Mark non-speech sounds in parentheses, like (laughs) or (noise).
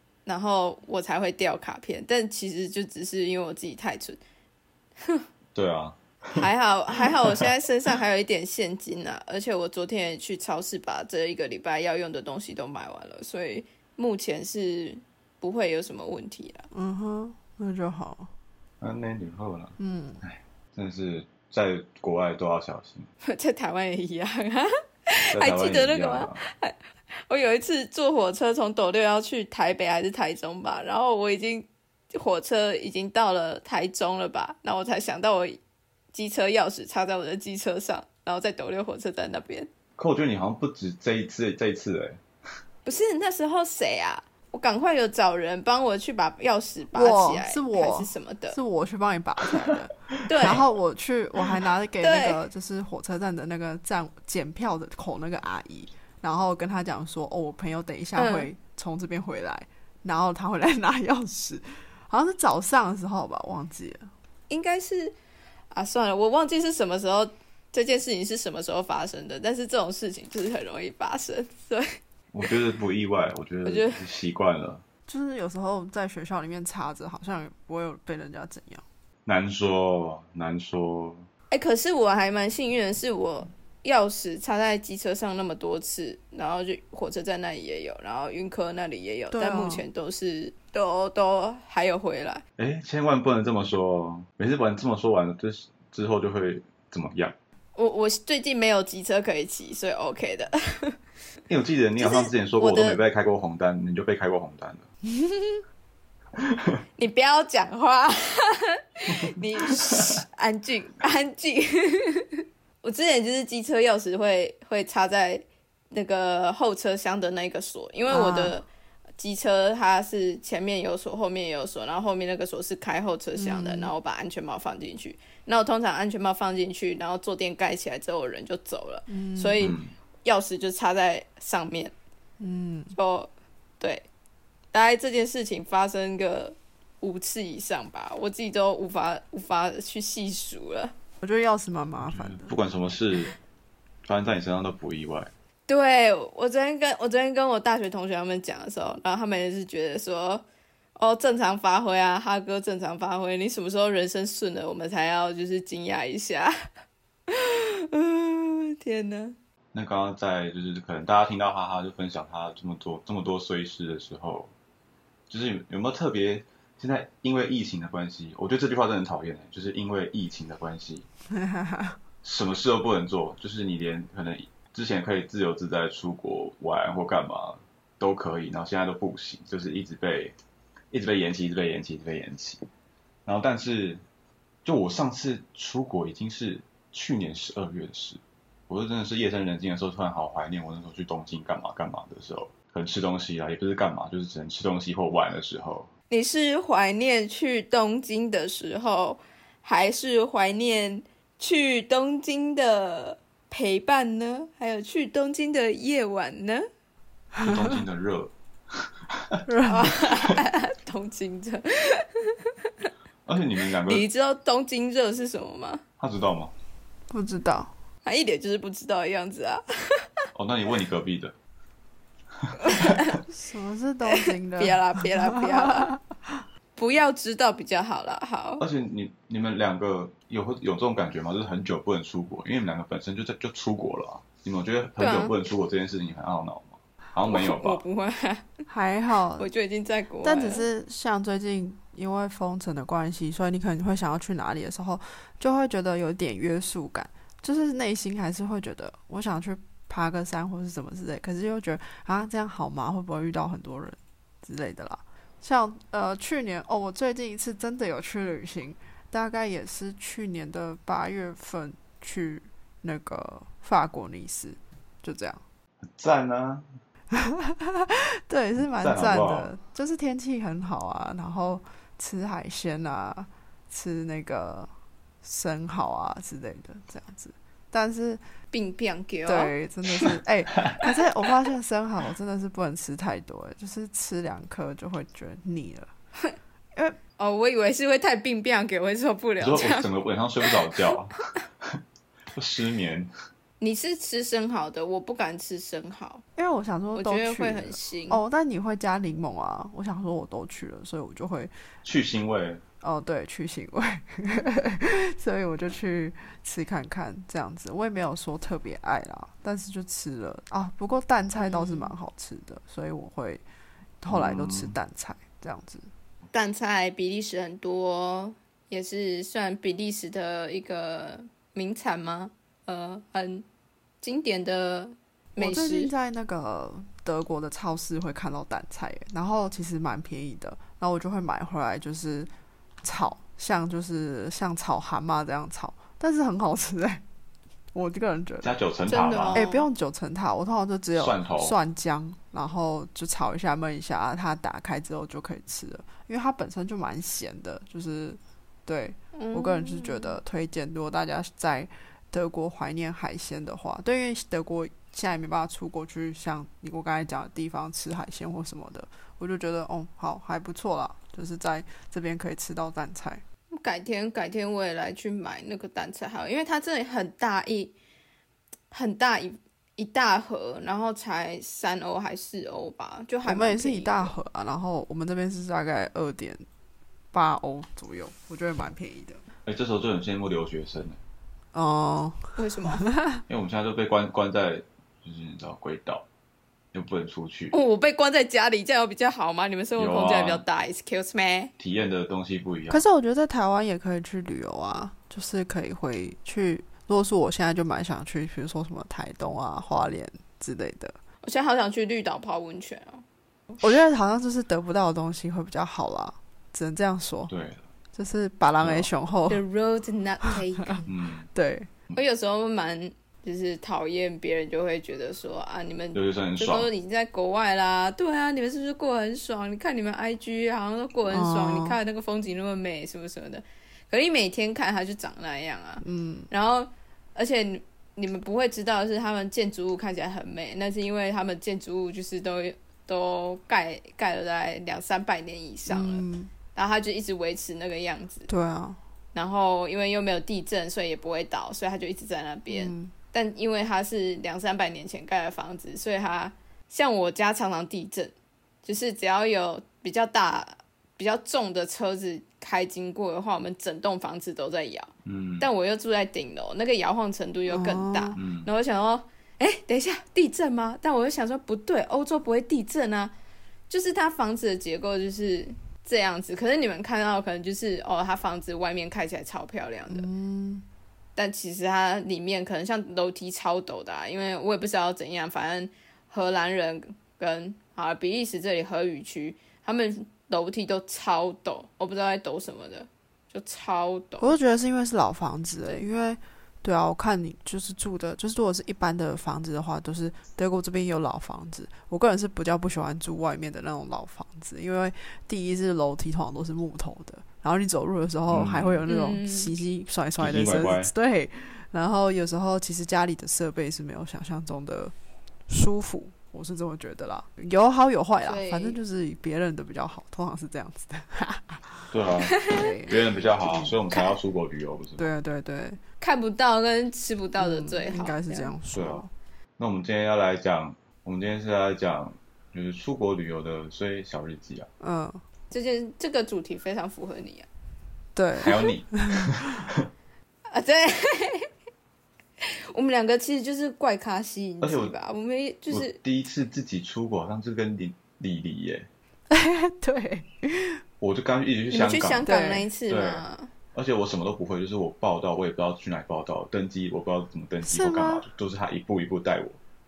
然后我才会掉卡片，但其实就只是因为我自己太蠢，对啊，还 (laughs) 好还好，我现在身上还有一点现金啊，而且我昨天也去超市把这一个礼拜要用的东西都买完了，所以目前是不会有什么问题啊啦。嗯哼，那就好。那那以后了，嗯，真的是在国外都要小心。 (laughs) 在台湾也一样啊。在台湾还记得也那一个样吗啊？我有一次坐火车从斗六要去台北还是台中吧，然后我已经火车已经到了台中了吧，然后我才想到我机车钥匙插在我的机车上，然后在斗六火车站那边。可我觉得你好像不止这一次，这一次哎、不是那时候谁啊？我赶快有找人帮我去把钥匙拔我起来，是我还是什么的？是我去帮你拔起来的，对，然后我去，我还拿着给那个就是火车站的那个站检票的口那个阿姨，然后跟她讲说，哦，我朋友等一下嗯会从这边回来，然后她回来拿钥匙，好像是早上的时候吧，忘记了。应该是啊，算了，我忘记是什么时候这件事情是什么时候发生的，但是这种事情就是很容易发生，所以我觉得不意 (laughs) 外，我觉我觉得得是习惯了，就是有时候在学校里面插着，好像也不会有被人家怎样。难说难说。哎、可是我还蛮幸运的是，我钥匙插在机车上那么多次，然后就火车站那里也有，然后云科那里也有，对啊但目前都是都都还有回来。哎、千万不能这么说哦！每次把你这么说完，就是之后就会怎么样？我我最近没有机车可以骑，所以 OK 的。因为我记得你好像之前说过，我就是都我的没被开过红单，你就被开过红单了。你不要讲话， (laughs) 你安静安静。 (laughs) 我之前就是机车钥匙会会插在那个后车厢的那个锁，因为我的机车它是前面有锁，后面也有锁，然后后面那个锁是开后车厢的，然后我把安全帽放进去。那我通常安全帽放进去，然后坐垫盖起来之后，我人就走了，所以嗯，钥匙就插在上面。嗯，就哦对，大概这件事情发生个五次以上吧，我自己都无法无法去细数了。我觉得钥匙蛮麻烦的。不管什么事发生在你身上都不意外。对我昨天跟我昨天跟我大学同学他们讲的时候，然后他们也是觉得说，哦，正常发挥啊，哈哥正常发挥，你什么时候人生顺了，我们才要就是惊讶一下。 (laughs) 嗯，天哪！那刚刚在就是可能大家听到哈哈就分享他这么多这么多衰事的时候，就是有有没有特别现在因为疫情的关系，我觉得这句话真的很讨厌、欸，就是因为疫情的关系，什么事都不能做，就是你连可能之前可以自由自在出国玩或干嘛都可以，然后现在都不行，就是一直被一直被延期，一直被延期，一直被延期。然后但是就我上次出国已经是去年十二月的事，我是真的是夜深人静的时候，突然好怀念我那时候去东京干嘛干嘛的时候，可能吃东西啊啦，也不是干嘛，就是只能吃东西或玩的时候。你是怀念去东京的时候，还是怀念去东京的陪伴呢？还有去东京的夜晚呢？ (laughs) 去东京的热， (laughs) 东京热，嗯而且你们两个，你知道东京热是什么吗？他知道吗？不知道，他一脸就是不知道的样子啊！哦，那你问你隔壁的，什么是东京 (laughs) 的？啊不要啦，不要啦，不要啦， (laughs) 不要知道比较好啦。好，而且你你们两个有会有这种感觉吗？就是很久不能出国，因为你们两个本身就在就出国了、啊，你们有觉得很对啊久不能出国这件事情很懊恼吗？好像没有我吧？嗯不会啊，还好我，就已经在国哎外但了。只是像最近因为封城的关系，所以你可能会想要去哪里的时候，就会觉得有点约束感，就是内心还是会觉得我想去爬个山或是什么之类，可是又觉得啊这样好吗？会不会遇到很多人之类的啦？像呃去年哦，我最近一次真的有去旅行，大概也是去年的八月份去那个法国尼斯，就这样。赞啊！对，是蛮赞好赞不好的，就是天气很好啊，然后吃海鲜啊，吃那个生蚝啊之类的这样子。但是，病病给我，对，真的是 (laughs) 哎、可是我发现生蚝真的是不能吃太多、哎，就是吃两颗就会觉得腻了。哦，我以为是会太病病给我会受不了你说这我样。整个晚上睡不着觉、 (laughs) 啊，就失眠。你是吃生蚝的，我不敢吃生蚝，因为我想说我都觉得去会了很腥。哦，但你会加柠檬啊？我想说我都去了，所以我就会去腥味，哦，对，去行为， (laughs) 所以我就去吃看看这样子。我也没有说特别爱啦，但是就吃了啊。不过蛋菜倒是蛮嗯好吃的，所以我会后来都吃蛋菜这样子。蛋菜比利时很多，也是算比利时的一个名产吗？呃，很经典的我美最近食。在那个德国的超市会看到蛋菜耶，然后其实蛮便宜的，然后我就会买回来就是炒，像就是像炒蛤蟆这样炒，但是很好吃哎， (laughs) 我这个人觉得。加九层塔真的吗哦？哎、不用九层塔，我通常就只有蒜头蒜姜，然后就炒一下、焖一下，啊它打开之后就可以吃了，因为它本身就蛮咸的，就是对嗯我个人是觉得推荐，如果大家在德国怀念海鲜的话，对，因为德国现在也没办法出国去像你我刚才讲的地方吃海鲜或什么的，我就觉得哦，好还不错啦，就是在这边可以吃到蛋菜。改天改天我也来去买那个蛋菜好了，因为它这里很大一很大一一大盒，然后才三欧还四欧吧，就我还们蛮也是便宜一的大盒啊，然后我们这边是大概二点八欧左右，我觉得蛮便宜的。哎、这时候就很羡慕留学生了，哦、为什么？因为我们现在都被关关在，就是你知道鬼岛，又不能出去，哦，我被关在家里，这样有比较好吗？你们生活有空间还啊比较大、e x c u s e me。体验的东西不一样可。是我觉得在台湾也可以去旅游啊，就是可以回去。如果是我现在就蛮想去，比如说什么台东啊、花莲之类的。我现在好想去绿岛泡温泉哦。我觉得好像就是得不到的东西会比较好啦，只能这样说，对，。就是把狼给雄厚 The。road not (laughs) taken 嗯，对，我有时候蛮就是讨厌别人，就会觉得说啊，你们留学生很这爽都，已经在国外啦，对啊，你们是不是过得很爽？你看你们 IG 好像都过得很爽，哦你看那个风景那么美，什么什么的。可是你每天看它就长那样啊，嗯，然后而且你你们不会知道的是，他们建筑物看起来很美，那是因为他们建筑物就是都都盖盖了大概两三百年以上了，嗯，然后它就一直维持那个样子。对啊，然后因为又没有地震，所以也不会倒，所以它就一直在那边。嗯但因为它是两三百年前盖的房子，所以它像我家常常地震，就是只要有比较大、比较重的车子开经过的话，我们整栋房子都在摇。嗯但我又住在顶楼，那个摇晃程度又更大。哦嗯，然后我想说，哎，等一下，地震吗？但我又想说，不对，欧洲不会地震啊，就是它房子的结构就是这样子。可是你们看到可能就是哦，它房子外面看起来超漂亮的，嗯，但其实它里面可能像楼梯超陡的、啊，因为我也不知道怎样，反正荷兰人跟啊比利时这里荷语区，他们楼梯都超陡，我不知道在抖什么的，就超我陡。就觉得是因为是老房子、欸，因为对啊，我看你就是住的，就是如果是一般的房子的话，都是德国这边也有老房子。我个人是比较不喜欢住外面的那种老房子，因为第一是楼梯通常都是木头的，然后你走路的时候嗯还会有那种嗯稀稀甩甩的奇奇声，怪怪对，然后有时候其实家里的设备是没有想象中的舒服，我是这么觉得啦，有好有坏啦对，反正就是别人的比较好，通常是这样子的。对啊，对别人比较好，啊所以我们才要出国旅游，不是吗？对啊对对，看不到跟吃不到的嗯最好，应该是这样。样对啊说。那我们今天要来讲，我们今天是来讲就是出国旅游的追小日记啊，嗯，这件这个主题非常符合你啊！对，还有你，啊，对， (laughs) 我们两个其实就是怪咖吸引而且我你吧，我们也就我是第一次自己出国，好像是跟李李黎耶， (laughs) 对，我就刚一直去你香们去港，香港对那一次嘛，而且我什么都不会，就是我报到我也不知道去哪里报到，登机我不知道怎么登机是或吗干嘛，都是他一步一步带我。